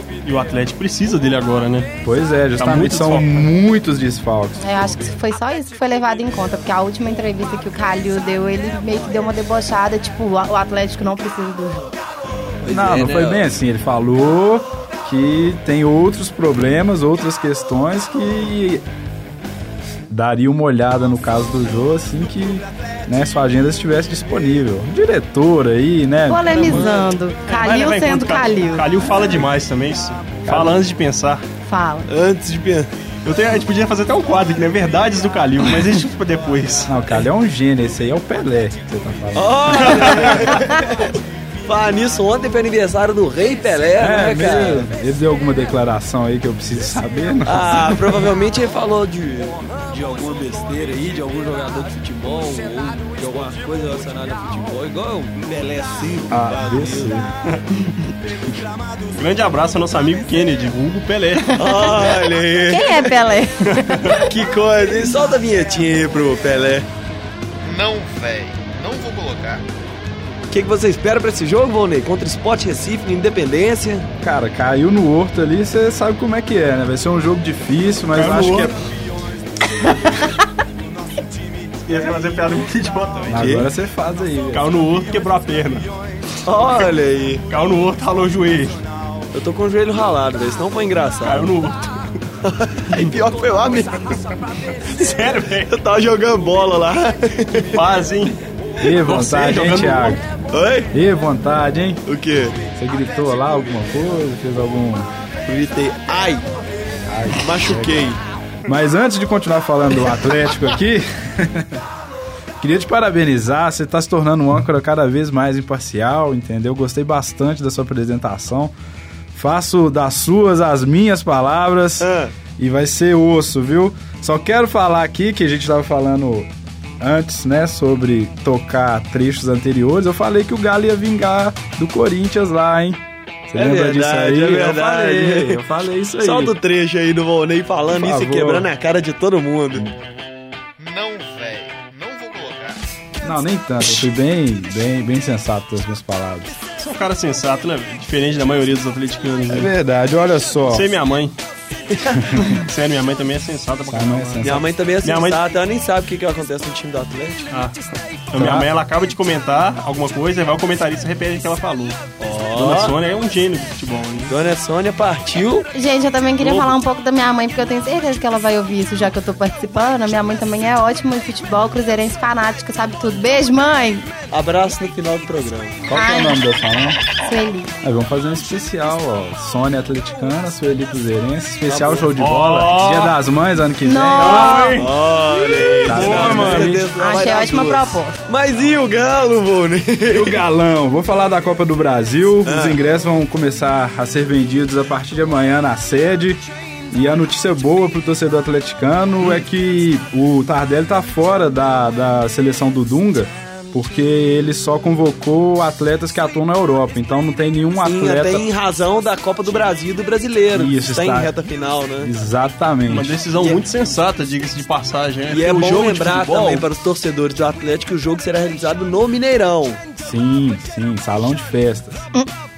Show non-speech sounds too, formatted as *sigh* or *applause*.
E o Atlético precisa dele agora, né? Pois é, justamente muito são desfalque, né? muitos desfalques. Eu acho que foi só isso que foi levado em conta, porque a última entrevista que o Calil deu, ele meio que deu uma debochada, tipo, o o Atlético não precisa do jogo. Não, é, não né, foi ó. bem assim. Ele falou que tem outros problemas, outras questões que daria uma olhada no caso do Jô assim que né, sua agenda estivesse disponível. Diretor aí, né? Polemizando. Calil Vai levar em sendo conta, Calil. Calil fala demais também, isso. Fala antes de pensar. Fala. Antes de pensar. Eu tenho- a gente podia fazer até um quadro aqui, né? Verdades do Calil, mas deixa pra depois. Não, cara, ele é um gênio, esse aí é o Pelé que você tá falando. Olha! Falar nisso, ontem foi aniversário do Rei Pelé, né, É, cara? mesmo. Ele deu alguma declaração aí que eu preciso saber, né? não? Ah, provavelmente ele falou de, de alguma besteira aí, de algum jogador de futebol, ou de alguma coisa relacionada a futebol, igual o Pelé assim. sempre. Ah, desse. Um Grande abraço ao nosso amigo Kennedy, vulgo Pelé. Olha aí, Quem é Pelé? *laughs* que coisa, hein? Solta a vinhetinha aí pro Pelé. Não, véi. Não vou colocar. O que, que você espera pra esse jogo, Volney? Contra o Sport Recife, no Independência. Cara, caiu no horto ali, você sabe como é que é, né? Vai ser um jogo difícil, mas Caiu eu no acho que é. Ia fazer piada muito idiota, velho. é- Agora você faz aí. velho. Caiu no outro, quebrou a perna. Olha aí. Caiu no outro, ralou o joelho. Eu tô com o joelho ralado, velho, senão foi engraçado. Caiu no *laughs* outro. E pior que foi lá mesmo. Sério, velho? Eu tava jogando bola lá. Quase, hein? Ê, vontade, hein, jogando tá, Thiago? Oi? Ê, vontade, hein? O quê? Você gritou lá alguma coisa, fez algum. Gritei, ai. é Machuquei. Mas antes de continuar falando do Atlético aqui, *laughs* queria te parabenizar. Você está se tornando um âncora cada vez mais imparcial, entendeu? Gostei bastante da sua apresentação. Faço das suas as minhas palavras Ah. e vai ser osso, viu? Só quero falar aqui que a gente estava falando antes, né, sobre tocar trechos anteriores. Eu falei que o Galo ia vingar do Corinthians lá, hein? Você É lembra disso verdade, aí? é Eu verdade. falei, eu falei isso aí. Só do trecho aí do Volney falando Por isso e favor. quebrando a cara de todo mundo. Não, véi. Não vou colocar. Não, nem tanto. Eu fui bem, bem, bem sensato com as minhas palavras. Você é um cara sensato, né? velho? Diferente da maioria dos atleticanos. É Né? verdade, olha só. Sei *laughs* minha mãe. Sério, minha mãe também é sensata pra Tá, não é caramba. sensato. Minha mãe também é Minha mãe- sensata, ela nem sabe o que, que acontece no time do Atlético. Ah. Então, Tá. minha mãe, ela acaba de comentar alguma coisa e vai o comentarista e repete o que ela falou. Dona Sônia é um gênio de futebol, hein? Dona Sônia partiu. Gente, eu também queria falar um pouco da minha mãe, porque eu tenho certeza que ela vai ouvir isso já que eu tô participando. A minha mãe também é ótima em futebol, cruzeirense fanática, sabe tudo. Beijo, mãe! Abraço no final do programa. Qual que é o nome do salão? Sueli. Ah, vamos fazer um especial, ó. Sônia Atleticana, Sueli Cruzeirense, especial show de bola. Ó. Dia das Mães, ano que vem. Tá Nossa! Ai, Olha aí, boa, mano. Achei ótima proposta. Ah, Mas e o Galo, Volney? E o galão? Vou falar da Copa do Brasil. Ah. Os ingressos vão começar a ser vendidos a partir de amanhã na sede. E a notícia boa pro torcedor atleticano é que o Tardelli tá fora da, da seleção do Dunga, porque ele só convocou atletas que atuam na Europa. Então não tem nenhum Sim, atleta. até em razão da Copa do Brasil e do Brasileiro. Isso, está está- em reta final, né? Uma Exatamente. decisão muito sensata, diga-se de passagem. né? é E é Porque o bom jogo de lembrar futebol- também para os torcedores do Atlético que o jogo será realizado no Mineirão, Sim, sim, salão de festas.